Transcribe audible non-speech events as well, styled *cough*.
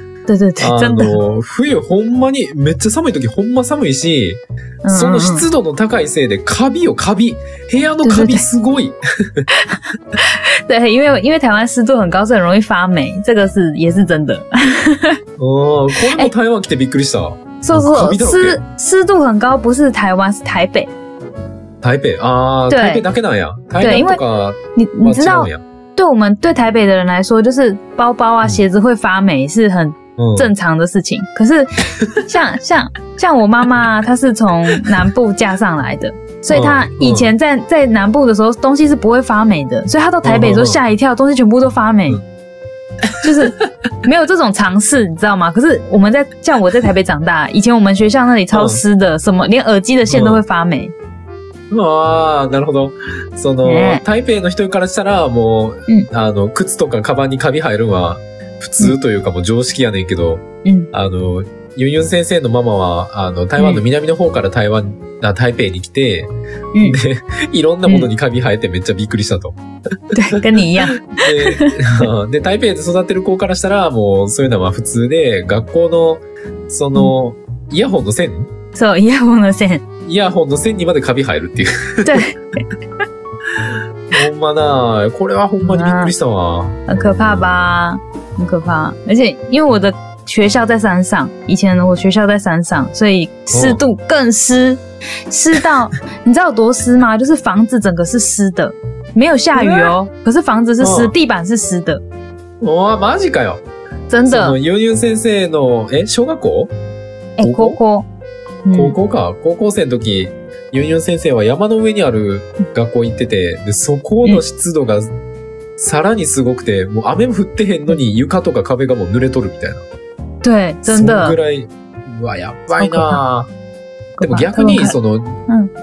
对对啊对，あ真的。の、冬ほんまに、めっちゃ寒い時ほんま寒いし、嗯そ嗯の嗯湿度の高いせいで、カビよ、カビ。部屋のカビすごい。对，因为因为台湾湿度很高，所以很容易发霉，这个是也是真的。うん、これも台湾来てびっくりした。カ说说ビだらけ湿湿度很高，不是台湾，是台北。台北、あー、对台北だけなんや。台南とか你你知は道違うん，や。对我们对台北的人来说，就是包包啊、嗯鞋子会发霉是很うん。正常的事情。*laughs* 可是像像像我妈妈啊，她是从南部嫁上来的，所以她嗯以前在在南部的时候，东西是不会发霉的，所以她到台北的时候嗯嗯嗯吓一跳，东西全部都发霉嗯。 *laughs* 就是没有这种尝试，你知道吗？可是我们在像我在台北长大，以前我们学校那里嗯超湿的，什么连耳机的线都会发霉。ああ、なるほど。その、ね台北の人からしたら、もう、うんあの、靴とかカバンにカビ入るんは、普通というかもう常識やねんけど、嗯あの、ユンユン先生のママは、あの、台湾の南の方から台湾あ台北に来て、嗯，で、 *laughs* いろんなものにカビ生えてめっちゃびっくりしたと。对，跟你一 *laughs* 样。でうんで、台北で育ってる子からしたら、もうそういうのは普通で、学校の、その、イヤホンの線そう、イヤホンの線。イヤホンの線にまでカビ生えるっていう。对，ほんまなこれはほんまにびっくりしたわ。很可怕吧？很可怕。而且因为我的学校在山上，以前我学校在山上，所以湿度更湿，湿到 *laughs* 你知道有多湿吗？就是房子整个是湿的，没有下雨哦，可是房子是湿，嗯地板是湿的，おー、マジかよ。真そ的の、。ユンユン先生の、え、小学校哎，嗯高校高高，高校か。高校生の時、ユンユン先生は山の上にある学校行ってて、で、そこの湿度がさらにすごくて、もう雨も降ってへんのに床とか壁がもう濡れとるみたいな。对，真そん的ぐ。らい、うわ、やばいなぁ可で怕も逆に、他その、ん